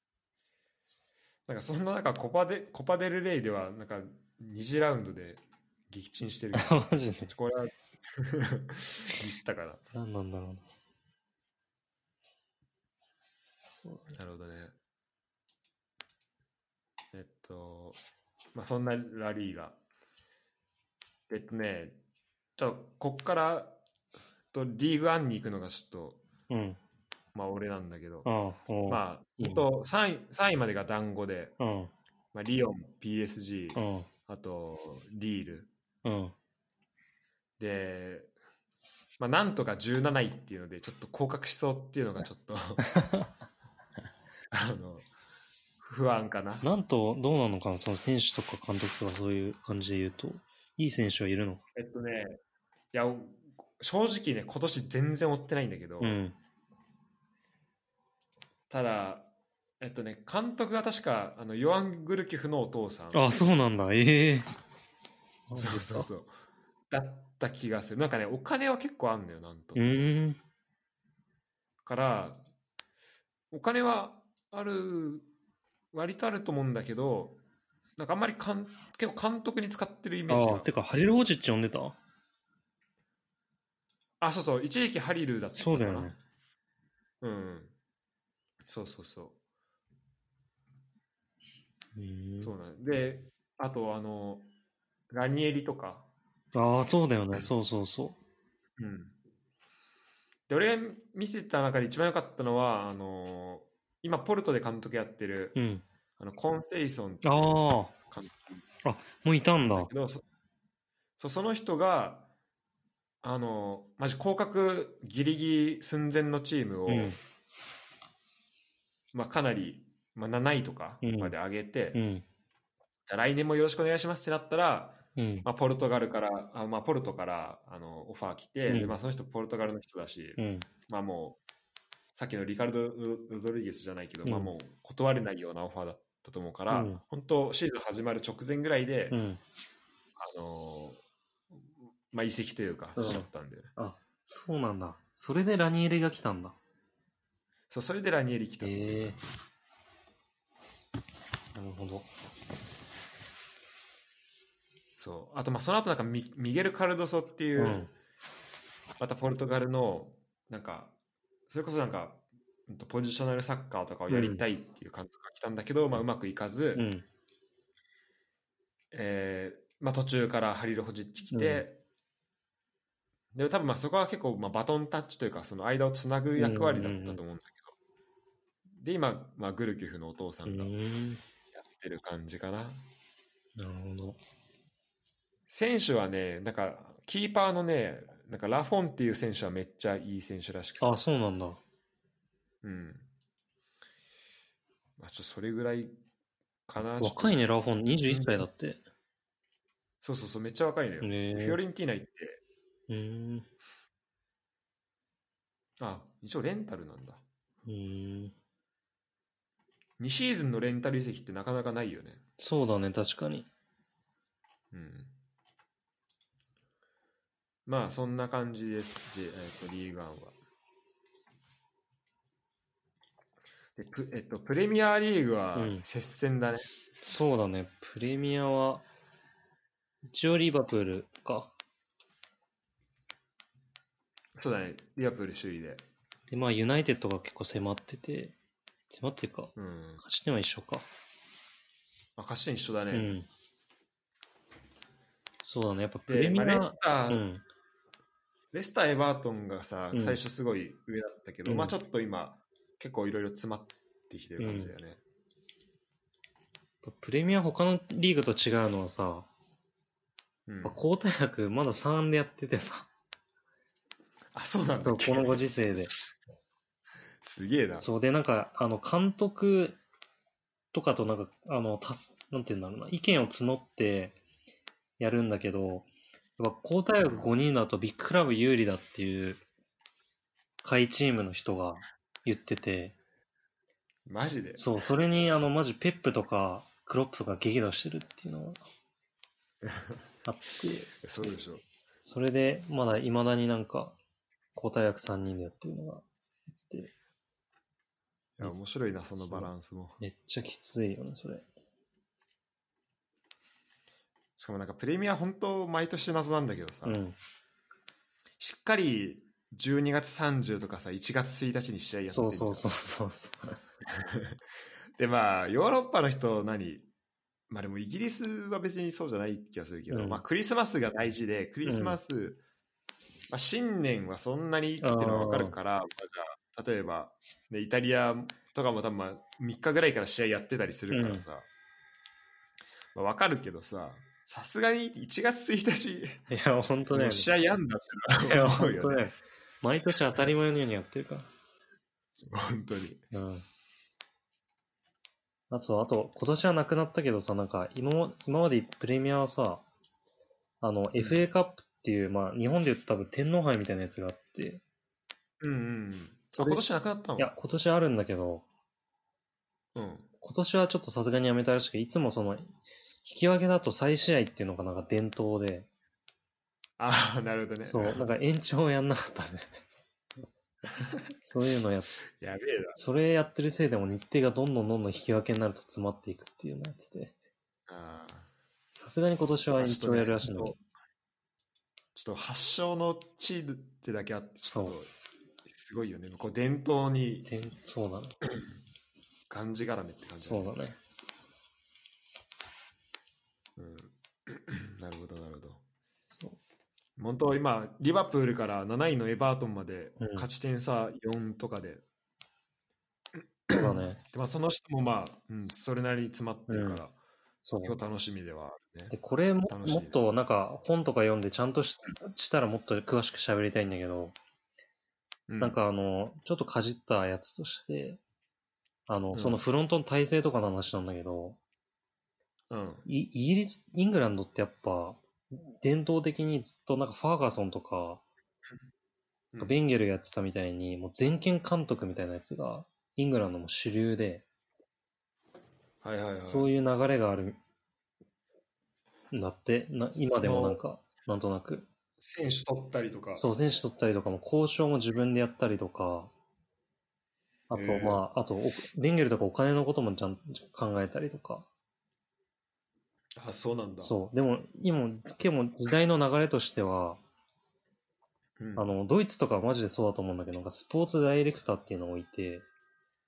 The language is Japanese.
なんかそんな中コパで、コパデルレイでは、なんか2次ラウンドで撃沈 してるけどマジで。これは ミスったから。何なんだろうな。そうだね。なるほどね。えっと、まあ、そんなラリーが。えっとね、ちょっと、こっから、とリーグワンに行くのがちょっと、うん。まあ、俺なんだけど、ああ、おうまあ、いいねほんと3位、3位までが団子で、うん。まあ、リオン、PSG、うん。あと、リール。うん。で、まあ、なんとか17位っていうので、ちょっと降格しそうっていうのがちょっ と、あの、不安かな。なんと、どうなのかな、その選手とか監督とかそういう感じで言うと、いい選手はいるのか。えっとね、いや、正直ね、今年全然追ってないんだけど、うん。ただ、えっとね、監督が確か、あの、ヨアン・グルキフのお父さん。あ、そうなんだ。ええそうそうそう。だった気がする。なんかね、お金は結構あんのよ、なんと。うーん。から、お金はある、割とあると思うんだけど、なんかあんまりかん結構監督に使ってるイメージあがあ、てか、ハリル・ホジッチ呼んでたあ、そうそう、一時期ハリルだったかそなうだよね。。うん。そうそうそう。うーんそうなんで、あと、あの、ラニエリとか。ああ、そうだよね。そうそうそうん。で、俺が見てた中で一番良かったのは、あの、今、ポルトで監督やってる、う。うん。あの、コンセイソンってああ、監督もういたんだだ。けど、そそうその人が、あの、マジ降格ギリギリ寸前のチームを、うん。まあ、かなり、まあ、7位とかうんまで上げて、うん。じゃあ来年もよろしくお願いしますってなったら、うん。まあ、ポルトガルから、あまあ、ポルトからあのオファー来て、うんでまあ、その人、ポルトガルの人だし、うん。まあ、もう、さっきのリカルド・ロロドリゲスじゃないけど、うんまあ、もう断れないようなオファーだったと思うから、うん本当、シーズン始まる直前ぐらいで、うん。あのまあ、移籍というか、うんしちゃったんで、そうなんだ。それでラニエレが来たんだ。そうそれでラニエリ来たっていうええなるほど。そうあと、まあ、その後なんかミ、ミゲル・カルドソっていう、うん。またポルトガルの、なんか、それこそなんか、うんとポジショナルサッカーとかをやりたいっていう監督が来たんだけど、まあ、うまくいかず、うん。えーまあ、途中からハリル・ホジッチ来て、で多分まあそこは結構まあバトンタッチというかその間をつなぐ役割だったと思うんだけど、で今、まあ、グルキュフのお父さうんがやっん。てる感じかな、なるほど。選手はねなんかキーパーのねなんかラフォンっていう選手はめっちゃいい選手らしくてあ、そうなんだ。うんまあ、ちょっとそれぐらいかなちょっと若いね、ラフォン。21歳だって。そうそうそうめっちゃ若いのよ、ねえフィオレンティーナ行ってうーん。あ一応レンタルなんだうーん。 2シーズンのレンタル移籍ってなかなかないよね。そうだね、確かに。うん。まあ、そんな感じです。J えっと、リーグワンは。でプえっと、プレミアリーグはうん接戦だね。そうだね、プレミアは、一応リバプールか。そうだね、リアプール首位で。で、まあ、ユナイテッドが結構迫ってて、迫ってるか、うん。勝ち点は一緒か。まあ、勝ち点一緒だうね。ん。そうだね、やっぱプレで、ミまあ、ア、レスター、うん。レスター、エバートンがさう、ん最初すごい上だったけど、うんまあちょっと今、結構いろいろ詰まってきてる感じだよね。プレミア他のリーグと違うのはさ、うんやっぱ交代枠まだ3でやって てさ、あ、そうなんだっこけ。のご時世で。すげえな。そうで、なんか、あの、監督とかとなんか、あの、たす、なんていうんだろうな、意見を募ってやるんだけど、やっぱ交代枠5人だとビッグクラブ有利だっていう、下位チームの人が言ってて、マジで。そう、それに、あの、マジペップとか、クロップとか激怒してるっていうのがあって、そうでしょ。それで、まだ未だになんか、交代役3人でやってるのが、っていや、面白いな、そのバランスも。めっちゃきついよね、それ。しかもなんかプレミア本当毎年謎なんだけどさ、うん。しっかり12月30とかさ、1月1日に試合やってそるうじゃんそうそうそうそう。で、まあ、ヨーロッパの人何まあでもイギリスは別にそうじゃない気がするけど、うんまあクリスマスが大事で、クリスマス、まあ新年はそんなにっていうのはわかるから、まあじゃあ例えば、ね、イタリアとかも多分まあ3日ぐらいから試合やってたりするからさ、まあわかるけどさ、さすがに1月1日、いや、本当もだようね。試合やんだっていのや、は思う本よ当ね。だよ。毎年当たり前のようにやってるか本当に。ら。うん。あと、あと、今年はなくなったけどさ、なんか、今も、今までプレミアはさ、あの、FA カップっていう、まあ、日本で言うと多分天皇杯みたいなやつがあって、うんうん。そあれ今年なくなったのいや、今年あるんだけど、うん。今年はちょっとさすがにやめたらしく、いつもその、引き分けだと再試合っていうのがなんか伝統で、ああ、なるほどね。そう、なんか延長をやんなかった ね。そういうのやっやべえな。それやってるせいでも日程がどんどんどんどん引き分けになると詰まっていくっていうのやってて。あーさすがに今年は延長やるらしいのに。ちょっと発祥の地ってだけあって、ちょっそと、すごいよね。こう伝統にてんそうだね。がんじがらめって感じだそね、うだね。うん、なるほど、なるほど。そう本当、今、リバプールから7位のエバートンまでうん、勝ち点差4とかで、そうだね。でまあ、その人もまあ、うん、それなりに詰まってるから、そう。今日楽しみではあるで、ね。これも楽しいもっとなんか本とか読んでちゃんとししたらもっと詳しく喋りたいんだけど、うなん、かあの、ちょっとかじったやつとして、あの、うんそのフロントの体制とかの話なんだけど、うん、イイギリス、イングランドってやっぱ、伝統的にずっとなんかファーガソンとか、うんベンゲルやってたみたいに、もう全権監督みたいなやつが、イングランドも主流で、はいはいはい。そういう流れがある、なって、な今でもなんか、なんとなく、選手取ったりとか、そう、選手取ったりとかも、交渉も自分でやったりとか、あとへ、えまあ、あと、おベンゲルとかお金のこともちゃんちゃん考えたりとか、あ、そうなんだ。そう、でも、今、結構時代の流れとしては、うん。あの、ドイツとかはマジでそうだと思うんだけど、なんかスポーツダイレクターっていうのを置いて、